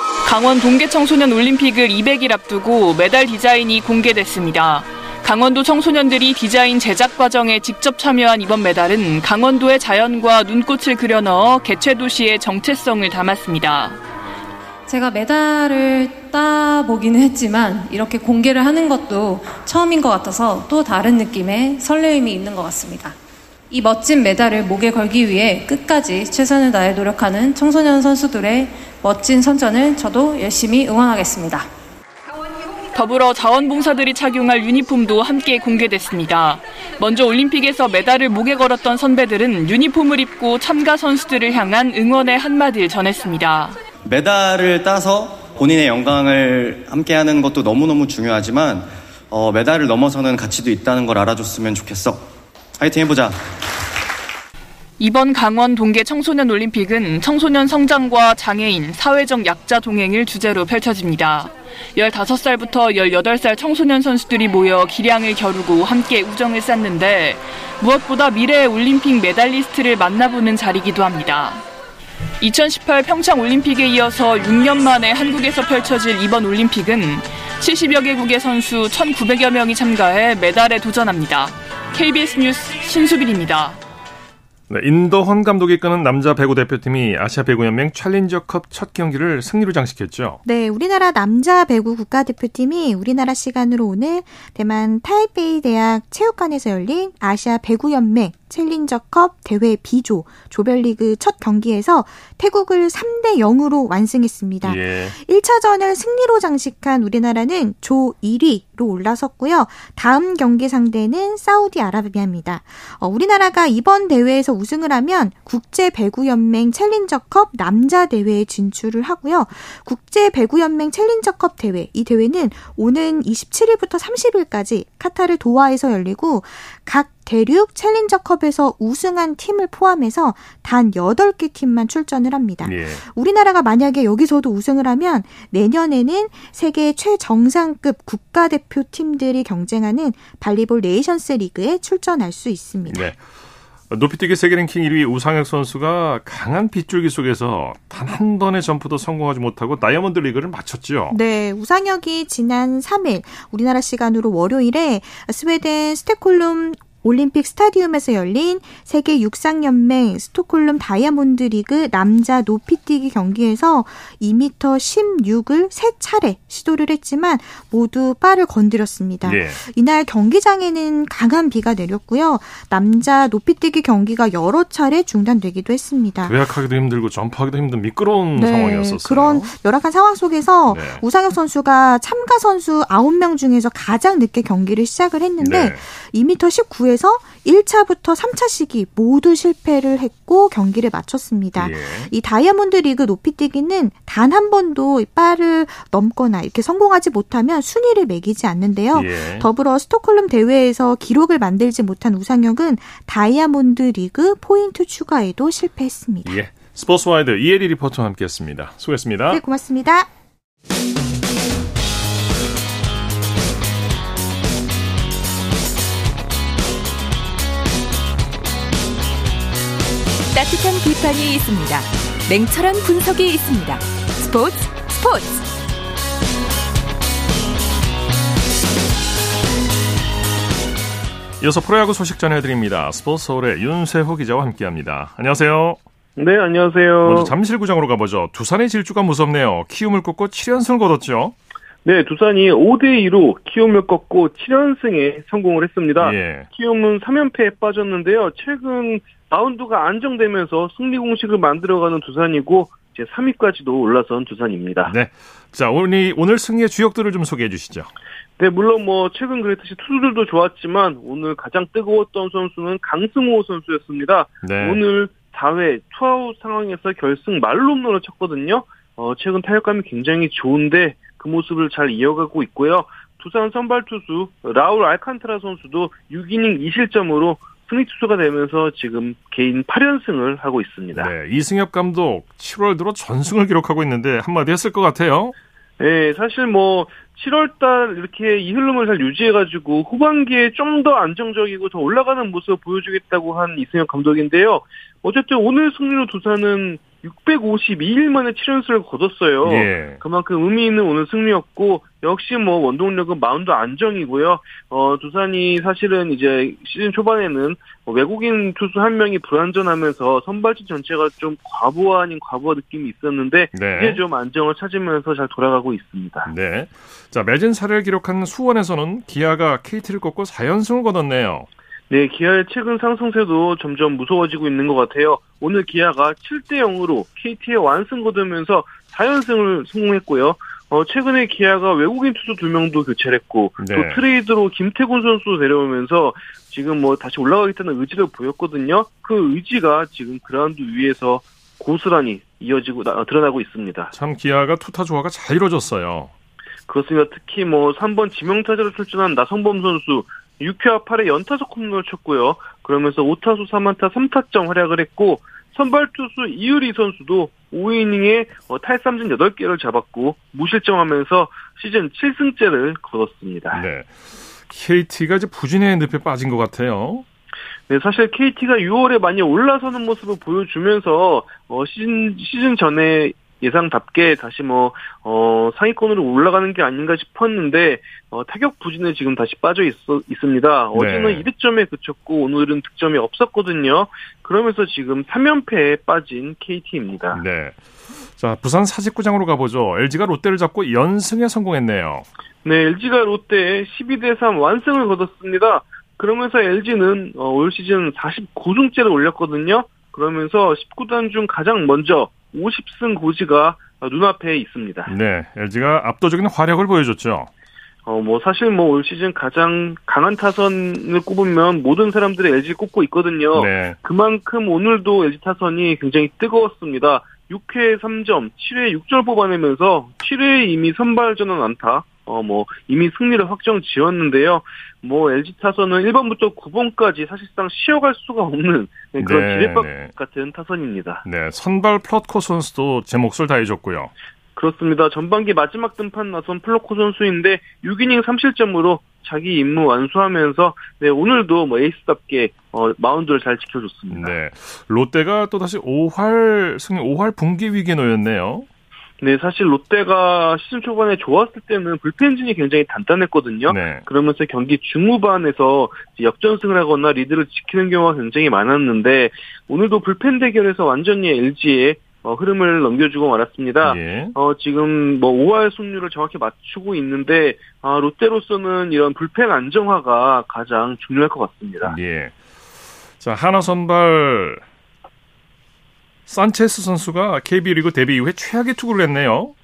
강원 동계 청소년 올림픽을 200일 앞두고 메달 디자인이 공개됐습니다. 강원도 청소년들이 디자인 제작 과정에 직접 참여한 이번 메달은 강원도의 자연과 눈꽃을 그려 넣어 개최 도시의 정체성을 담았습니다. 제가 메달을 따보기는 했지만 이렇게 공개를 하는 것도 처음인 것 같아서 또 다른 느낌의 설레임이 있는 것 같습니다. 이 멋진 메달을 목에 걸기 위해 끝까지 최선을 다해 노력하는 청소년 선수들의 멋진 선전을 저도 열심히 응원하겠습니다. 더불어 자원봉사들이 착용할 유니폼도 함께 공개됐습니다. 먼저 올림픽에서 메달을 목에 걸었던 선배들은 유니폼을 입고 참가 선수들을 향한 응원의 한마디를 전했습니다. 메달을 따서 본인의 영광을 함께하는 것도 너무너무 중요하지만 어, 메달을 넘어서는 가치도 있다는 걸 알아줬으면 좋겠어. 화이팅 해보자. 이번 강원 동계 청소년 올림픽은 청소년 성장과 장애인, 사회적 약자 동행을 주제로 펼쳐집니다. 15살부터 18살 청소년 선수들이 모여 기량을 겨루고 함께 우정을 쌓는데 무엇보다 미래의 올림픽 메달리스트를 만나보는 자리이기도 합니다. 2018 평창 올림픽에 이어서 6년 만에 한국에서 펼쳐질 이번 올림픽은 70여 개국의 선수 1,900여 명이 참가해 메달에 도전합니다. KBS 뉴스 신수빈입니다. 네, 인더헌 감독이 이끄는 남자 배구 대표팀이 아시아 배구연맹 챌린저컵 첫 경기를 승리로 장식했죠. 네, 우리나라 남자 배구 국가대표팀이 우리나라 시간으로 오늘 대만 타이베이 대학 체육관에서 열린 아시아 배구연맹 챌린저컵 대회 B조 조별리그 첫 경기에서 태국을 3대 0으로 완승했습니다. 예. 1차전을 승리로 장식한 우리나라는 조 1위로 올라섰고요. 다음 경기 상대는 사우디아라비아입니다. 어, 우리나라가 이번 대회에서 우승을 하면 국제 배구연맹 챌린저컵 남자 대회에 진출을 하고요. 국제 배구연맹 챌린저컵 대회 이 대회는 오는 27일부터 30일까지 카타르 도하에서 열리고 각 대륙 챌린저컵에서 우승한 팀을 포함해서 단 8개 팀만 출전을 합니다. 예. 우리나라가 만약에 여기서도 우승을 하면 내년에는 세계 최정상급 국가대표 팀들이 경쟁하는 발리볼 네이션스 리그에 출전할 수 있습니다. 네. 높이뛰기 세계 랭킹 1위 우상혁 선수가 강한 빗줄기 속에서 단 한 번의 점프도 성공하지 못하고 다이아몬드 리그를 마쳤죠. 네, 우상혁이 지난 3일 우리나라 시간으로 월요일에 스웨덴 스테콜름 올림픽 스타디움에서 열린 세계 육상연맹 스톡홀름 다이아몬드 리그 남자 높이뛰기 경기에서 2m 16을 세 차례 시도를 했지만 모두 바를 건드렸습니다. 예. 이날 경기장에는 강한 비가 내렸고요. 남자 높이뛰기 경기가 여러 차례 중단되기도 했습니다. 도약하기도 힘들고 점프하기도 힘든 미끄러운 네, 상황이었었어요. 그런 열악한 상황 속에서 네. 우상혁 선수가 참가 선수 9명 중에서 가장 늦게 경기를 시작을 했는데 네. 2m 19에서 그래서 1차부터 3차 시기 모두 실패를 했고 경기를 마쳤습니다. 예. 이 다이아몬드 리그 높이뛰기는 단 한 번도 바를 넘거나 이렇게 성공하지 못하면 순위를 매기지 않는데요. 예. 더불어 스톡홀름 대회에서 기록을 만들지 못한 우상혁은 다이아몬드 리그 포인트 추가에도 실패했습니다. 예. 스포츠와이드 이혜리 리포터와 함께했습니다. 수고했습니다. 네, 고맙습니다. 따뜻한 비판이 있습니다. 냉철한 분석이 있습니다. 스포츠 스포츠 이어서 프로야구 소식 전해드립니다. 스포츠 서울의 윤세호 기자와 함께합니다. 안녕하세요. 네, 안녕하세요. 먼저 잠실구장으로 가보죠. 두산의 질주가 무섭네요. 키움을 꺾고 7연승을 거뒀죠. 네, 두산이 5대2로 키움을 꺾고 7연승에 성공을 했습니다. 예. 키움은 3연패에 빠졌는데요. 최근 마운드가 안정되면서 승리 공식을 만들어가는 두산이고 이제 3위까지도 올라선 두산입니다. 네. 자, 오늘, 오늘 승리의 주역들을 좀 소개해 주시죠. 네, 물론 뭐 최근 그랬듯이 투수들도 좋았지만 오늘 가장 뜨거웠던 선수는 강승호 선수였습니다. 네. 오늘 4회 투아웃 상황에서 결승 말로 홈런을 쳤거든요. 어, 최근 타격감이 굉장히 좋은데 그 모습을 잘 이어가고 있고요. 두산 선발 투수 라울 알칸트라 선수도 6이닝 2실점으로 승리 투수가 되면서 지금 개인 8연승을 하고 있습니다. 네. 이승엽 감독 7월 들어 전승을 기록하고 있는데 한마디 했을 것 같아요. 네, 사실 뭐 7월달 이렇게 이 흐름을 잘 유지해가지고 후반기에 좀 더 안정적이고 더 올라가는 모습을 보여주겠다고 한 이승엽 감독인데요. 어쨌든 오늘 승리로 두산은 652일 만에 7연승을 거뒀어요. 예. 그만큼 의미 있는 오늘 승리였고 역시 뭐 원동력은 마운드 안정이고요. 어 두산이 사실은 이제 시즌 초반에는 뭐 외국인 투수 한 명이 불안전하면서 선발진 전체가 좀 과부하 아닌 과부하 느낌이 있었는데 네. 이제 좀 안정을 찾으면서 잘 돌아가고 있습니다. 네. 자, 매진 사례를 기록한 수원에서는 기아가 KT를 꺾고 4연승을 거뒀네요. 네, 기아의 최근 상승세도 점점 무서워지고 있는 것 같아요. 오늘 기아가 7대 0으로 KT에 완승 거두면서 4연승을 성공했고요. 어, 최근에 기아가 외국인 투수 2명도 교체를 했고, 네. 또 트레이드로 김태군 선수 데려오면서 지금 뭐 다시 올라가겠다는 의지를 보였거든요. 그 의지가 지금 그라운드 위에서 고스란히 이어지고, 나- 드러나고 있습니다. 참 기아가 투타 조화가 잘 이루어졌어요. 그렇습니다. 특히 뭐 3번 지명타자로 출전한 나성범 선수 6회와 8회 연타석 홈런을 쳤고요. 그러면서 5타수 3안타 3타점 활약을 했고 선발 투수 이유리 선수도 5이닝에 어, 탈삼진 8개를 잡았고 무실점하면서 시즌 7승째를 거뒀습니다. 네. KT가 이제 부진의 늪에 빠진 것 같아요. 네, 사실 KT가 6월에 많이 올라서는 모습을 보여주면서 어, 시즌 시즌 전에 예상답게 다시 뭐 어, 상위권으로 올라가는 게 아닌가 싶었는데 어, 타격 부진에 지금 다시 빠져 있, 있습니다. 어제는 2득점에 그쳤고 오늘은 득점이 없었거든요. 그러면서 지금 3연패에 빠진 KT입니다. 네. 자, 부산 사직구장으로 가보죠. LG가 롯데를 잡고 연승에 성공했네요. 네, LG가 롯데에 12대 3 완승을 거뒀습니다. 그러면서 LG는 어, 올 시즌 49승째를 올렸거든요. 그러면서 19단 중 가장 먼저 50승 고지가 눈앞에 있습니다. 네. LG가 압도적인 화력을 보여줬죠. 어, 뭐, 사실 뭐, 올 시즌 가장 강한 타선을 꼽으면 모든 사람들이 LG 꼽고 있거든요. 네. 그만큼 오늘도 LG 타선이 굉장히 뜨거웠습니다. 6회 3점, 7회 6점 뽑아내면서 7회에 이미 선발 전원 안타, 어, 뭐, 이미 승리를 확정 지었는데요. 뭐, LG 타선은 1번부터 9번까지 사실상 쉬어갈 수가 없는 네, 그런 네, 기대박 네. 같은 타선입니다. 네. 선발 플러트코 선수도 제 몫을 다해줬고요. 그렇습니다. 전반기 마지막 등판 나선 플로코 선수인데 6이닝 3실점으로 자기 임무 완수하면서 네, 오늘도 뭐 에이스답게 어, 마운드를 잘 지켜줬습니다. 네. 롯데가 또다시 5할 승리 5할 붕괴 위기에 놓였네요. 네, 사실 롯데가 시즌 초반에 좋았을 때는 불펜진이 굉장히 단단했거든요. 네. 그러면서 경기 중후반에서 역전승을 하거나 리드를 지키는 경우가 굉장히 많았는데 오늘도 불펜 대결에서 완전히 LG에 어, 흐름을 넘겨주고 말았습니다. 예. 어, 지금 뭐 5할 승률을 정확히 맞추고 있는데 아, 롯데로서는 이런 불펜 안정화가 가장 중요할 것 같습니다. 예. 자, 하나 선발 산체스 선수가 KBO 리그 데뷔 이후에 최악의 투구를 했네요.